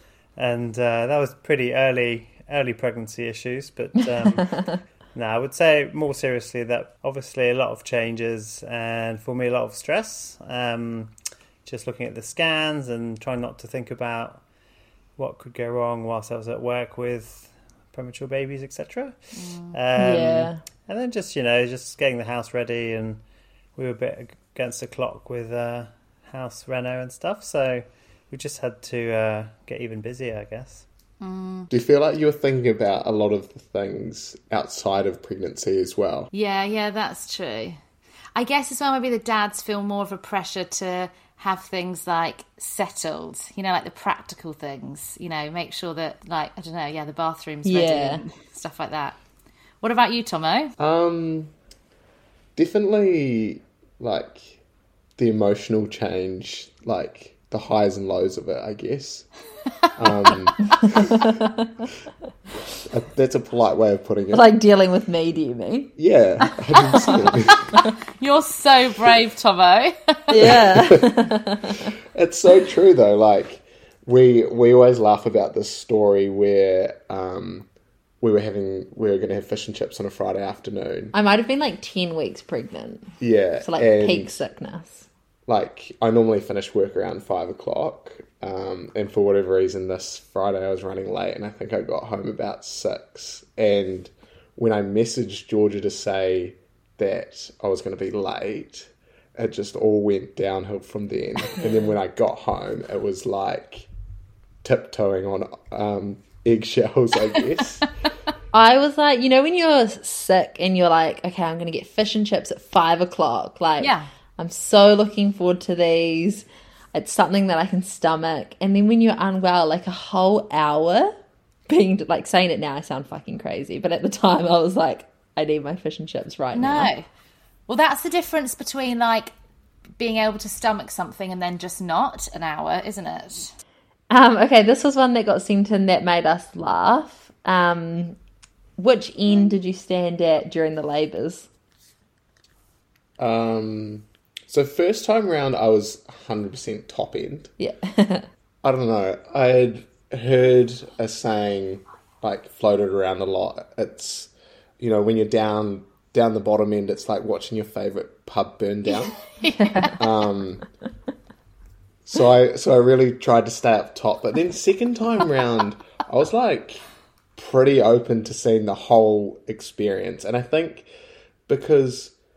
and uh, that was pretty early, early pregnancy issues. But um, no, I would say more seriously that obviously a lot of changes and for me a lot of stress. Um, just looking at the scans and trying not to think about what could go wrong whilst I was at work with premature babies, etc. Um, Yeah. And then just you know, just getting the house ready, and we were a bit against the clock with uh, house reno and stuff, so we just had to uh, get even busier, I guess. do you feel like you're thinking about a lot of the things outside of pregnancy as well? Yeah, yeah, that's true. I guess as well, maybe the dads feel more of a pressure to have things like settled, you know, like the practical things, you know, make sure that, like, I don't know, yeah, the bathroom's ready Yeah. and stuff like that. What about you, Tomo? Um, definitely like the emotional change, like the highs and lows of it, I guess. Um, that's a polite way of putting it. Like dealing with me, do you mean? yeah, 100%. You're so brave, Tomo. Yeah, It's so true though. Like we we always laugh about this story where um, we were having we were going to have fish and chips on a Friday afternoon. I might have been like ten weeks pregnant, Yeah, so like and, peak sickness. Like I normally finish work around five o'clock, um, and for whatever reason, this Friday I was running late, and I think I got home about six. And when I messaged Georgia to say that I was going to be late. It just all went downhill from then. And then when I got home, it was like tiptoeing on um, eggshells, I guess. I was like, you know, when you're sick and you're like, okay, I'm going to get fish and chips at five o'clock. Like, Yeah. I'm so looking forward to these. It's something that I can stomach. And then when you're unwell, like a whole hour being like saying it now, I sound fucking crazy. But at the time, I was like, I need my fish and chips right now. No. Well, that's the difference between like being able to stomach something and then just not an hour, isn't it? Um, okay, this was one that got sent in that made us laugh. Um, which Mm. end did you stand at during the labours? Um, so first time round, I was 100% top end. Yeah. I don't know. I had heard a saying like floated around a lot. It's you know when you're down down the bottom end, it's like watching your favorite pub burn down. um, so I so I really tried to stay up top, but then second time round, I was like pretty open to seeing the whole experience, and I think because